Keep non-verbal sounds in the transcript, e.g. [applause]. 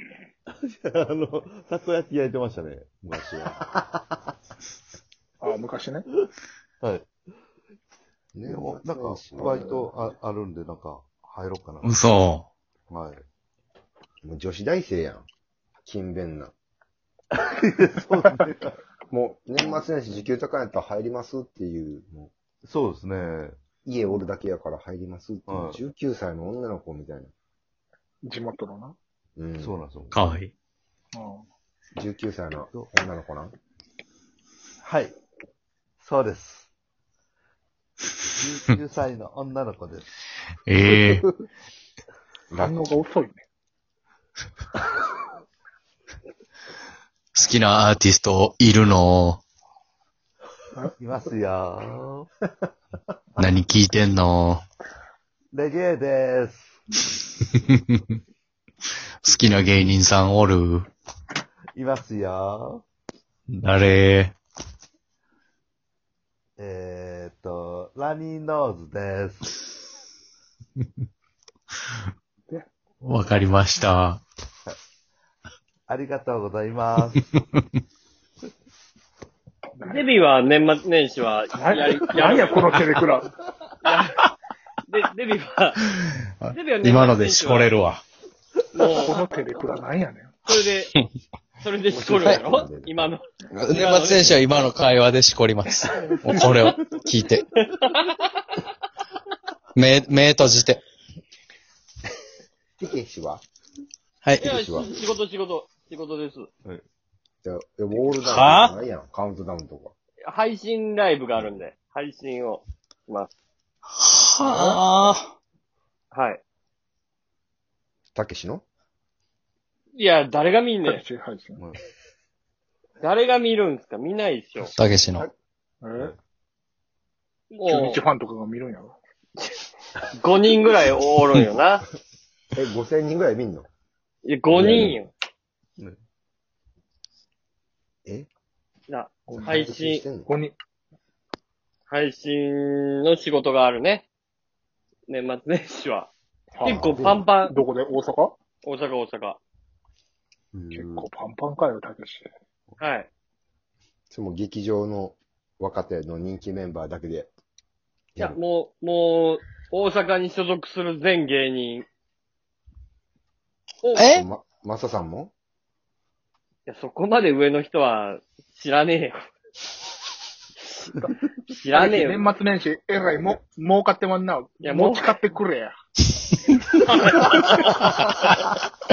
あの、たこ焼き焼いてましたね、昔は。あ、昔ね。はい。ねでも、なんか、バイトああるんで、なんか、入ろうかな。嘘。はい。もう女子大生やん。勤勉な。そうですね。もう、年末年始時給高いんやったら入りますっていう、もそうですね。う、家おるだけやから入りますっていう、はい19歳の女の子みたいな。地元のな。うん。そうなんですよ。かわいい。う19歳の女の子なん。はい。そうです。19歳の女の子です。えん。え反応が遅いね。好きなアーティストいるのいますよ何聞いてんのレゲエです。好きな芸人さんおるいますよ。誰えーっと、ラニーノーズです。わかりました。ありがとうございます。デビーは年末年始は、や何り、何や、このテレクラ。で、デビーは、デビーは年末年始 [laughs] は今のでしこれるわ。こものう、テレクラなんやねん。それで、それでしこるやろ今の。年末年始は今の会話でしこります。もうこれを聞い [laughs] て。目、目閉じて。テケシははいい。や、今仕年は事仕事、仕事です。じゃあ、でもオールダウンとかないやん。カウントダウンとか。配信ライブがあるんで、配信をします。はあ。はい。たけしのいや、誰が見んねん配。信配信。誰が見るんすか見ないっしょ。たけしの。え中も日ファンとかが見るんやろ。う、5人ぐらいおるんよな。え、5000人ぐらい見んのいや、5人よ。えな、配信し、てんのここに、配信の仕事があるね。年末年始は。結構パンパン。どこで大阪大阪、大阪。結構パンパンかよ、たけし。はい。それも劇場の若手の人気メンバーだけで。いや、もう、もう、大阪に所属する全芸人を、いえま、マサさんもや、そこまで上の人は知らねえよ。知らねえよ。年末年始、えらい、も、儲かってまんな。や持ち買ってくれ [laughs] や。